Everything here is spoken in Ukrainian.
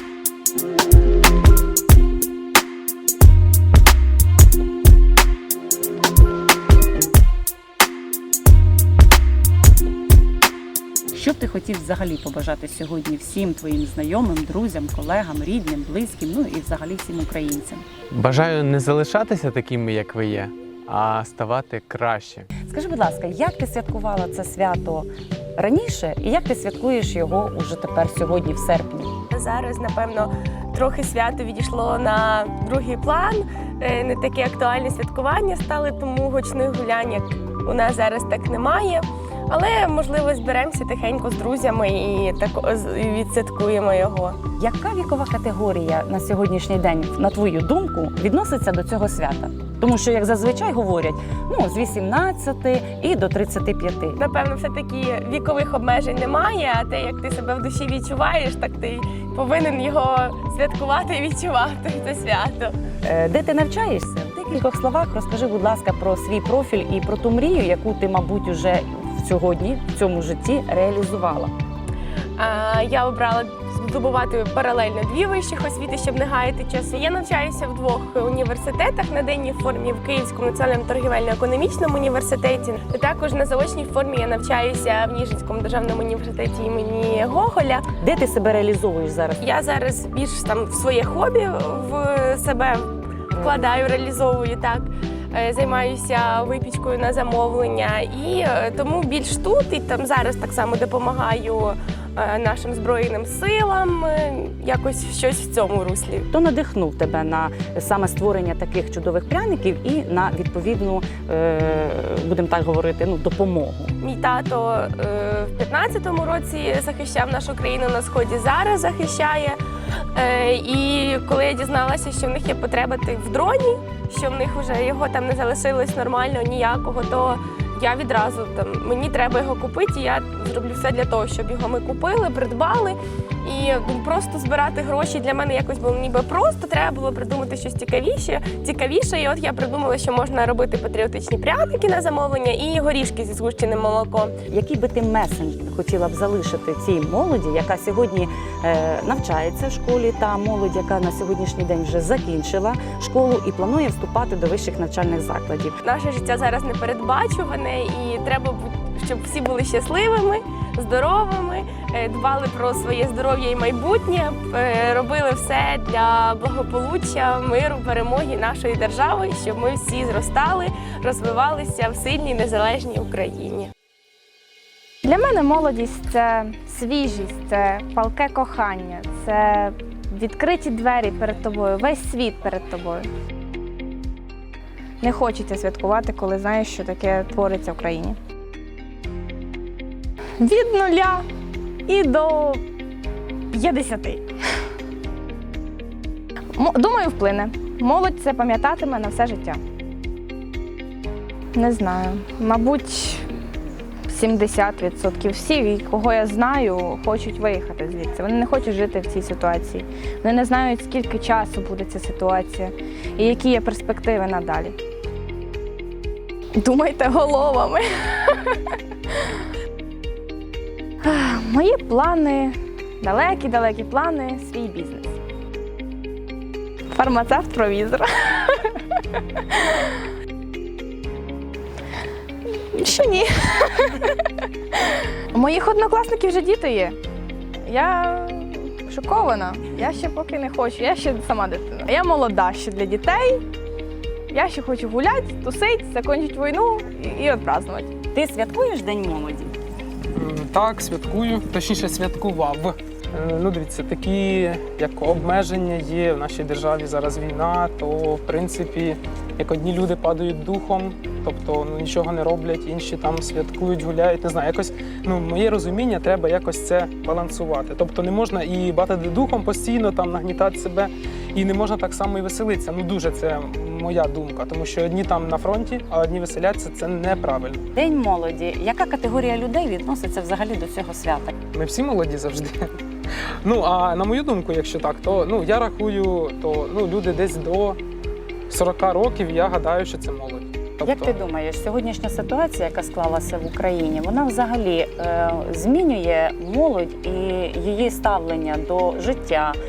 Хотів взагалі побажати сьогодні всім твоїм знайомим, друзям, колегам, рідним, близьким, ну і взагалі всім українцям? Бажаю не залишатися такими, як ви є, а ставати краще. Скажи, будь ласка, як ти святкувала це свято раніше, і як ти святкуєш його уже тепер сьогодні, в серпні? Зараз, напевно, трохи свято відійшло на другий план. Е, Не таке актуальне святкування стали, тому гучних гулянь, як у нас зараз так немає. Але можливо зберемося тихенько з друзями і так відсвяткуємо його. Яка вікова категорія на сьогоднішній день, на твою думку, відноситься до цього свята? Тому що, як зазвичай говорять, ну з 18 і до 35. Напевно, все-таки вікових обмежень немає, а те, як ти себе в душі відчуваєш, так ти повинен його святкувати і відчувати це свято. Е, Де ти навчаєшся? В декількох словах розкажи, будь ласка, про свій профіль і про ту мрію, яку ти, мабуть, уже сьогодні в цьому житті реалізувала. Я обрала здобувати паралельно дві вищих освіти, щоб не гаяти часу. Я навчаюся в двох університетах на денній формі в Київському національному торгівельно-економічному університеті. Також на заочній формі я навчаюся в Ніжинському державному університеті імені Гоголя. Де ти себе реалізовуєш зараз? Я зараз більш там в своє хобі в себе вкладаю, реалізовую так. Е, Займаюся випічкою на замовлення і е, тому більш тут і там зараз так само допомагаю е, нашим збройним силам. Якось щось в цьому руслі. Хто надихнув тебе на саме створення таких чудових пряників і на відповідну, будемо так говорити, ну допомогу? Мій тато в 15-му році захищав нашу країну на сході. Зараз захищає. Е, І коли я дізналася, що в них є потреба в дроні, що в них вже його там не залишилось нормально ніякого, то я відразу там мені треба його купити. і Я зроблю все для того, щоб його ми купили, придбали. І ну, просто збирати гроші для мене якось було ніби просто. Треба було придумати щось цікавіше. Цікавіше. І от я придумала, що можна робити патріотичні пряники на замовлення і горішки зі згущеним молоком. Який би ти месендж хотіла б залишити цій молоді, яка сьогодні е, навчається в школі, та молодь, яка на сьогоднішній день вже закінчила школу і планує вступати до вищих навчальних закладів? Наше життя зараз непередбачуване, і треба щоб всі були щасливими, здоровими, е, дбали про своє здоров'я і майбутнє, е, робили все для благополуччя, миру, перемоги нашої держави, щоб ми всі зростали, розвивалися в сильній незалежній Україні. Для мене молодість це свіжість, це палке кохання, це відкриті двері перед тобою, весь світ перед тобою. Не хочеться святкувати, коли знаєш, що таке твориться в країні. Від нуля і до 50. Думаю, вплине. Молодь це пам'ятатиме на все життя. Не знаю. Мабуть, 70% всі, кого я знаю, хочуть виїхати звідси. Вони не хочуть жити в цій ситуації. Вони не знають, скільки часу буде ця ситуація і які є перспективи надалі. Думайте головами. Мої плани, далекі-далекі плани, свій бізнес. Фармацевт-провізор. Ще ні. У моїх однокласників вже діти є. Я шокована. Я ще поки не хочу, я ще сама дитина. Я молода ще для дітей. Я ще хочу гуляти, тусити, закінчити війну і, і відпразнувати. Ти святкуєш День молоді? Так, святкую, точніше святкував. Е, Ну, дивіться, такі як обмеження є в нашій державі зараз війна, то в принципі, як одні люди падають духом, тобто ну, нічого не роблять, інші там святкують, гуляють. Не знаю, якось ну, моє розуміння, треба якось це балансувати. Тобто не можна і батати духом постійно, там нагнітати себе, і не можна так само і веселитися. Ну дуже це моя думка, тому що одні там на фронті, а одні веселяться це неправильно. День молоді. Яка категорія людей відноситься взагалі до цього свята? Ми всі молоді завжди. Ну а на мою думку, якщо так, то ну я рахую, то ну люди десь до 40 років, я гадаю, що це молодь. Тобто, Як ти думаєш, сьогоднішня ситуація, яка склалася в Україні, вона взагалі е, змінює молодь і її ставлення до життя?